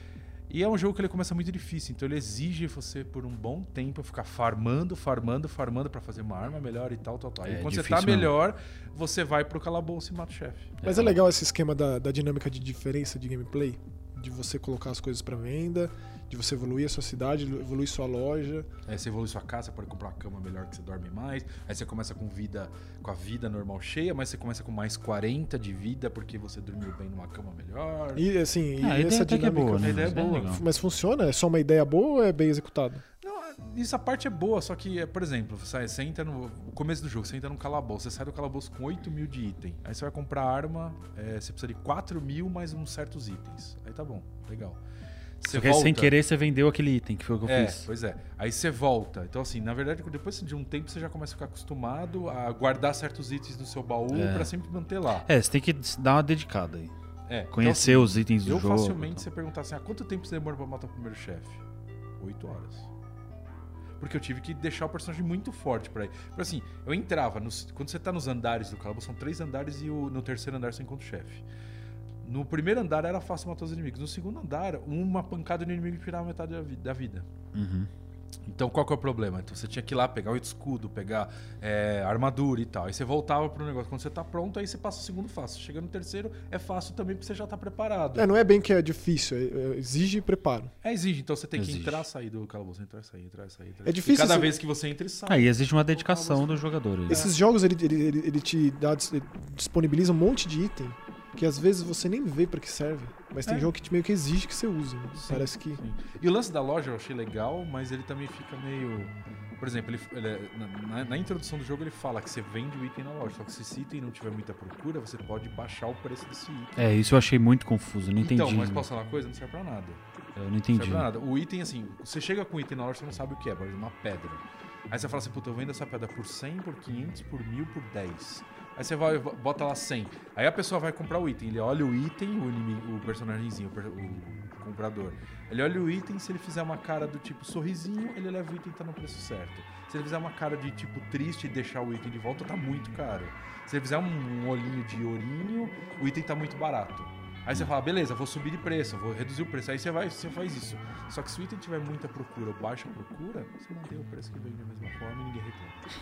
E é um jogo que ele começa muito difícil, então ele exige você por um bom tempo ficar farmando, farmando, farmando pra fazer uma arma melhor e tal, tal, tal. É, e quando você difícil tá mesmo. melhor, você vai pro calabouço e mata o chefe. Mas é legal esse esquema da, da dinâmica de diferença de gameplay? De você colocar as coisas pra venda, de você evoluir a sua cidade, evoluir sua loja. Aí É, você evolui sua casa, você pode comprar uma cama melhor que você dorme mais. Aí você começa com vida, com a vida normal cheia, mas você começa com mais 40 de vida porque você dormiu bem numa cama melhor. E assim, Ah, a e ideia essa até que é dinâmica. boa, né? a ideia é Mas boa. legal. Mas funciona? É só uma ideia boa ou é bem executado? Não, isso a parte é boa, só que, é, por exemplo, você, você entra no o começo do jogo, você entra num calabouço, você sai do calabouço com 8 mil de item. Aí você vai comprar arma, é, você precisa de 4 mil mais uns certos itens. Aí tá bom, legal. Você Porque sem querer você vendeu aquele item, que foi o que eu É, fiz. pois é. Aí você volta. Então, assim, na verdade, depois de um tempo, você já começa a ficar acostumado a guardar certos itens no seu baú É. pra sempre manter lá. É, você tem que dar uma dedicada aí. É, então, Conhecer assim, os itens do Eu jogo. facilmente, se você perguntar assim, ah, quanto tempo você demora pra matar o primeiro chefe? Oito horas. Porque eu tive que deixar o personagem muito forte pra ele. Porque assim, eu entrava, nos- quando você tá nos andares do calabouço, são três andares e o- no terceiro andar você encontra o chefe. No primeiro andar era fácil matar os inimigos. No segundo andar, uma pancada no inimigo tirava metade da vi- da vida. Uhum. Então qual que é o problema? Então você tinha que ir lá pegar o escudo, pegar é, armadura e tal. Aí você voltava pro negócio. Quando você tá pronto, aí você passa o segundo fácil. Chega no terceiro, é fácil também porque você já tá preparado. É, não é bem que é difícil, é- é- exige preparo. É, exige. Então você tem que Exige. entrar, sair do calabouço, entrar, sair, entrar, sair. Entrar. É difícil E cada você- vez que você entra e sai. Aí exige Ah, uma dedicação do jogador. aí. né? Esses jogos, ele, ele, ele, ele te dá, ele disponibiliza um monte de item que às vezes você nem vê pra que serve. Mas tem É. jogo que te meio que exige que você use. né? Sim, Parece que. sim. E o lance da loja eu achei legal, mas ele também fica meio. Por exemplo, ele, ele- na, na- na introdução do jogo ele fala que você vende o item na loja. Só que se esse item não tiver muita procura, você pode baixar o preço desse item. É, isso eu achei muito confuso, não entendi. Então, mas posso falar uma coisa? Não serve pra nada. Eu não Não entendi. serve pra nada. O item, assim, você chega com o item na loja, você não sabe o que é, por exemplo, uma pedra. Aí você fala assim, puta, eu vendo essa pedra por 100, por 500, por 1000, por 10. Aí você vai, bota lá 100. Aí a pessoa vai comprar o item. Ele olha o item, o, inimigo, o personagemzinho, o per- o comprador. Ele olha o item, se ele fizer uma cara do tipo sorrisinho, ele leva o item e tá no preço certo. Se ele fizer uma cara de tipo triste e deixar o item de volta, tá muito caro. Se ele fizer um, um olhinho de ourinho, o item tá muito barato. Aí você fala, beleza, vou subir de preço, vou reduzir o preço. Aí você, vai, você faz isso. Só que se o item tiver muita procura ou baixa procura, você mantém o preço que vem da mesma forma e ninguém reclama.